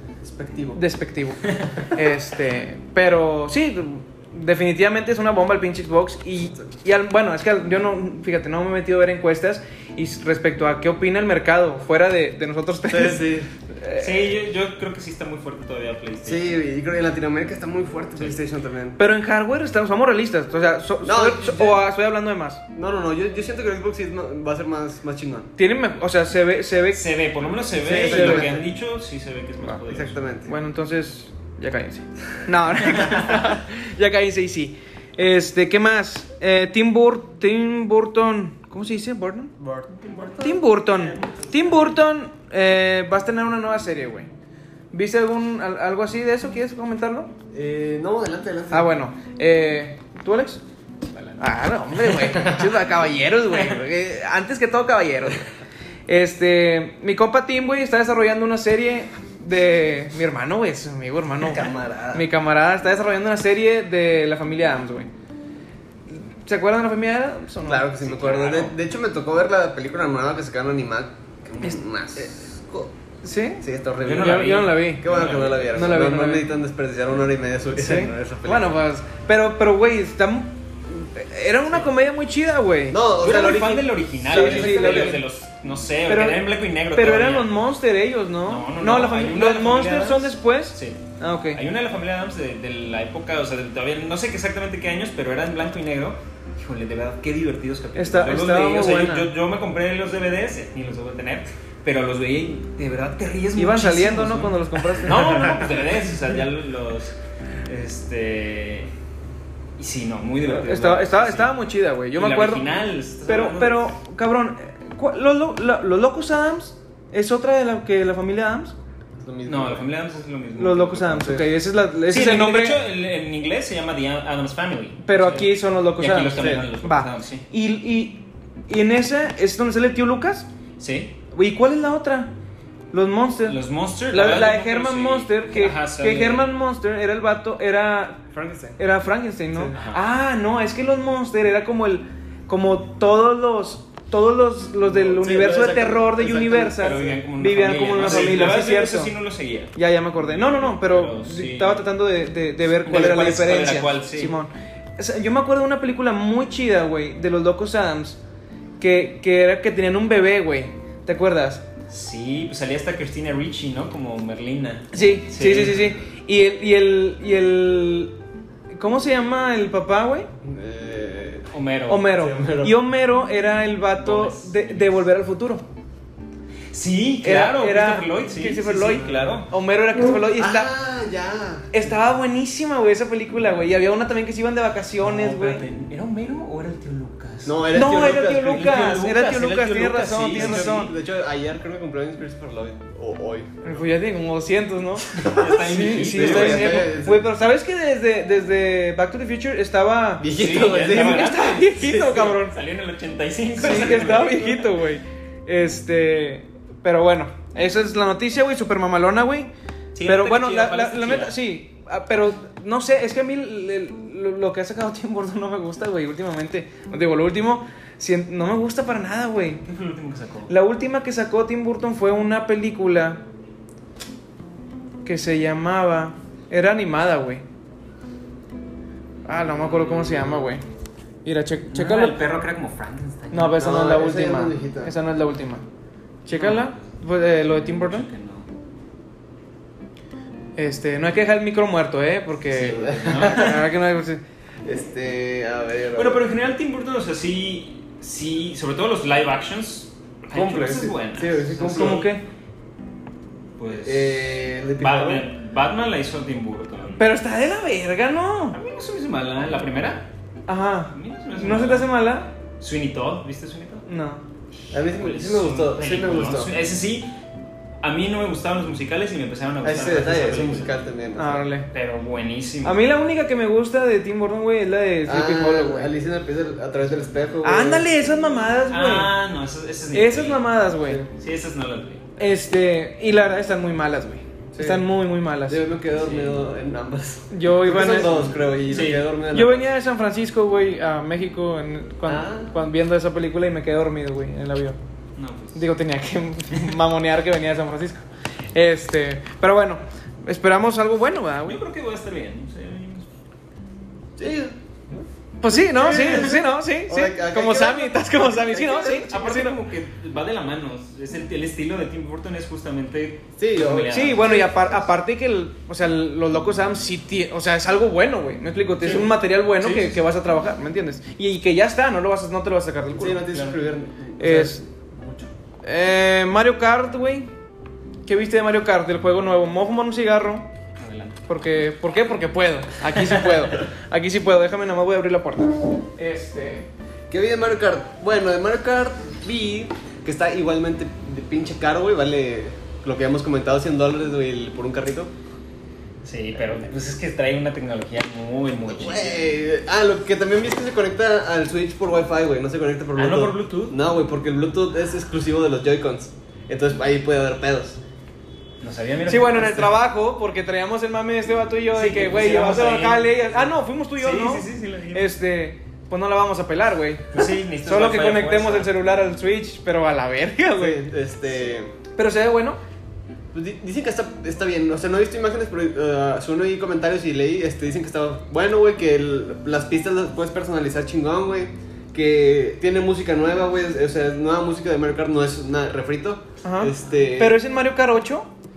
despectivo. despectivo. este, pero sí, definitivamente es una bomba el pinche Xbox. Y, y al- bueno, es que al- yo no, fíjate, no me he metido a ver encuestas y s- respecto a qué opina el mercado fuera de, de nosotros Sí, tres. sí. Sí, yo, yo creo que sí está muy fuerte todavía PlayStation. Sí, y creo que en Latinoamérica está muy fuerte PlayStation también. Pero en hardware estamos, somos realistas. O sea, so- No, soy- yo- so- o, ah, estoy hablando de más. No, no, no, yo, yo siento que el Xbox sí es ma- va a ser más, más chingón. Tienen, me- o sea, se ve, se ve. Se ve, por lo menos se Sí, ve, y lo exactamente. que han dicho sí se ve que es más Ah, poderoso. Exactamente. Bueno, entonces, ya cállense. No, no, ya cállense y sí. Este, ¿qué más? Eh, Tim, Bur- Tim Burton. ¿Cómo se dice? ¿Burton? Tim Burton. Tim Burton eh, va a tener una nueva serie, güey. ¿Viste algún, al- algo así de eso? ¿Quieres comentarlo? Eh, no, adelante, adelante. Ah, bueno. Eh, ¿Tú, Alex? Ah, no, hombre, güey. Chis- caballeros, güey. Eh, Antes que todo, caballeros. Este, mi compa Tim, güey, está desarrollando una serie de... Mi hermano, güey, es mi amigo hermano. Mi camarada. Mi camarada está desarrollando una serie de la familia Adams, güey. ¿Se acuerdan de la familia Adams o no? Claro que sí, me acuerdo. claro. De, de hecho, me tocó ver la película nueva que sacaron Animal. Que Es- más. ¿Sí. Sí, está horrible. Yo no la vi. yo no la vi. Qué bueno que no la vieron. No la vi, no la vi. necesitan desperdiciar una hora y media de su vida Sí. en esa película. Bueno, pues, pero, pero, güey, está... mu- Era una comedia muy chida, güey. No, o Yo sea, era la muy fan origi- del original, Sí, güey, sí, los sí, la de los, origi- de los- no sé, Pero- pero, eran en blanco y negro. Pero todavía. eran los Monster ellos, ¿no? No, no, la no, fami- hay una de los la familia Monsters Adams. son después. Sí. Ah, ok. Hay una de la familia Adams de, de la época, o sea, de- todavía no sé qué exactamente qué años, pero era en blanco y negro. Híjole, de verdad, qué divertidos capítulos. Está- yo, los estaba muy o sea, yo- buena. yo, yo me compré los DVDs, eh, ni los debo tener, pero los veía y de verdad te ríes Iban muchísimo, saliendo, ¿no? Cuando los compraste. No, no, pues DVDs, o sea, ya los... Este... Y sí, no, muy divertido. Estaba, ¿no? estaba, Sí. estaba muy chida, güey. Yo Y me la acuerdo. original, estás pero, hablando de- pero, cabrón, ¿cu- los, lo- la- los Locos Adams es otra de la que la familia Adams. Es lo mismo. No, la familia Adams es lo mismo. Los Locos Adams, ok. Ese es, la, ese Sí, es el de- nombre. De hecho, el- en inglés se llama The Adams Family. pero Sí. aquí son los Locos Y aquí Adams. los cambiaron a los Locos Va. Adams, sí. Y, y, y en esa es donde sale el tío Lucas. Sí. ¿Y cuál es la otra? Los Monsters. Los Monsters. la, la verdad, de no Herman conocí. Monster, que, Ajá, que sale- Herman Monster era el vato, era Frankenstein. Era Frankenstein, ¿no? Sí. Ajá. Ah, no, es que los Monster era como el. Como todos los. Todos los, los del Sí, universo de exacto- terror de exactamente, Universal Pero vivían como una vivían familia. como una ¿no? Sí, familia, la sí, verdad, es yo cierto. Eso sí no lo seguía. Ya, ya me acordé. No, no, no, pero, Pero sí. estaba tratando de, de- de ver De cuál ver era la cuál es- cuál era diferencia. cuál, sí. Simón. O sea, yo me acuerdo de una película muy chida, güey, de los Locos Adams, que, que era que tenían un bebé, güey. ¿Te acuerdas? Sí, pues salía hasta Christina Ricci, ¿no? Como Merlina. Sí, sí, Sí. sí, sí. sí. Y, el, y el. Y el. ¿Cómo se llama el papá, güey? Eh, Homero. Homero. Sí, Homero. Y Homero era el vato Gómez. de, de Volver al Futuro. Sí, Era- claro. era Christopher Lloyd, sí. Christopher sí, sí, Lloyd. claro. Homero era Christopher Lloyd. Y está- Ah, ya. estaba buenísima, güey, esa película, güey. Y había una también que se iban de vacaciones, No, güey. espérate, ¿Era Homero o era el tío Lucas? Lucas. No, era No, tío era tío Lucas. Lucas, era tío Lucas, Lucas, tienes razón, sí, tienes sí, razón. De hecho, ayer creo que cumpleaños Christopher Lloyd. O hoy. Pues ya tiene como 200, ¿no? Está bien Sí, viejito, sí, güey, está bien está viejo. bien. Güey, pero ¿sabes que desde, desde Back to the Future estaba... Viejito, Sí, güey. ya sí. Desde estaba que grande. estaba viejito, cabrón. Salió en el 85. Sí, que estaba viejito, güey. Este... Pero bueno, esa es la noticia, güey, super mamalona, güey. Sí, pero neta, bueno, chida, la, la- parece la chida. neta, sí. Ah, Pero no sé, es que a mí el- el- lo, lo que ha sacado Tim Burton no me gusta, güey, últimamente. Digo, lo último, si- no me gusta para nada, güey. ¿Qué fue el último que sacó? La última que sacó Tim Burton fue una película que se llamaba. Era animada, güey. Ah, no me acuerdo cómo se llama, güey. Mira, che- No, Ah, el chécala. perro que era como Frankenstein. No, pero esa no, No, es la esa ya es más última. viejita. Esa no es la última. Chécala, pues, eh, lo de Tim Burton. Que no. Este, no hay que dejar el micro muerto, ¿eh? Porque. la verdad que no hay- pues, Este, a ver. a Bueno, ver. pero en general Tim Burton, o sea, sí, sí, sobre todo los live actions, hay Cumple, cosas sí. buenas. Sí, sí, Entonces, ¿Cómo qué? Pues Eh, el de Picador. Batman, Batman la hizo Tim Burton. Pero está de la verga, a ¿no? mí no se me hizo mala, ¿eh? la primera. Ajá. A mí no se me hace ¿No se te mala. hace mala? Sweeney Todd, ¿viste Sweeney Todd? No. A mí sí me, sí me gustó. Sí me Peliculón. gustó. Ese sí, a mí no me gustaban los musicales y me empezaron a Ah, gustar. Ese gracias a detalle, esa es un película. musical también. Ah, órale. Pero buenísimo. A mí la única que me gusta de Tim Burton, güey, es la de Sleepy Hollow, Ah, güey. Alicia en el país del- a través del espejo. güey. Ándale, esas mamadas, güey. Ah, no, esas, esas ni esas vi. mamadas, güey. Sí, esas no las vi. Este, y la verdad están muy malas, güey. Sí. Están muy, muy malas. Yo me quedé dormido en ambas. Yo iba en Son el- dos, creo, y Sí. me quedé dormido en Yo ambas. venía de San Francisco, güey, a México en- cuando, Ah. cuando- viendo esa película y me quedé dormido, güey, en el avión. No, pues. Digo, tenía que mamonear que venía de San Francisco. Este, pero bueno, esperamos algo bueno, ¿verdad, güey? Yo creo que va a estar bien. no sé. Sí. Pues sí, ¿no? Sí, sí, ¿no? Sí, sí. Ahora, acá hay que Como ver- Sammy, estás como Sammy, sí, ¿no? Hay que Sí, ver- sí, Aparte ¿no? como que va de la mano, es el, el estilo de Tim Burton es justamente Sí, yo- familiar. Sí, bueno, y apar- aparte que el- o sea, los locos Adams sí tie- o sea, es algo bueno, güey. Me explico, es Sí. un material bueno Sí, que, sí, sí. que vas a trabajar, ¿me entiendes? Y, y que ya está, no lo vas a- no te lo vas a sacar del culo. Sí, no tienes que escribir. o sea, Es Mucho. eh, Mario Kart, güey. ¿Qué viste de Mario Kart? Del juego nuevo. Me voy a fumar un cigarro. Adelante. Porque, ¿Por qué? Porque puedo. Aquí sí puedo. Aquí sí puedo. Déjame, nada más voy a abrir la puerta. Este. ¿Qué vi de Mario Kart? Bueno, de Mario Kart vi que está igualmente de pinche caro, güey. Vale lo que habíamos comentado, 100 dólares, güey, el- por un carrito. Sí, pero pues es que trae una tecnología muy, muy chida. Güey, Ah, lo que también vi es que se conecta al Switch por Wi-Fi, güey. No se conecta por Ah, Bluetooth. ¿no por Bluetooth? No, güey, porque el Bluetooth es exclusivo de los Joy-Cons. Entonces ahí puede haber pedos. No sabía, mira. Sí, este. bueno, en el trabajo, porque traíamos el mame de este vato y yo de pues, Sí, que, que güey, llevamos a pusiéramos la calle. ahí. y- Ah, no, fuimos tú y yo, Sí, ¿no? sí, sí, sí, la dijimos. Este, pues no la vamos a pelar, güey. Pues sí, necesitas Solo que Wi-Fi a conectemos fuerza. el celular al Switch, pero a la verga, Ah, güey. Güey, este. Pero se ve bueno. Pues di- dicen que está, está bien, o sea, no he visto imágenes, pero eh, sueno y comentarios y leí, este, dicen que está bueno, güey, que el- las pistas las puedes personalizar chingón, güey, que tiene música nueva, güey, o sea, nueva música de Mario Kart, no es nada refrito, Ajá. este... Pero es en Mario Kart 8.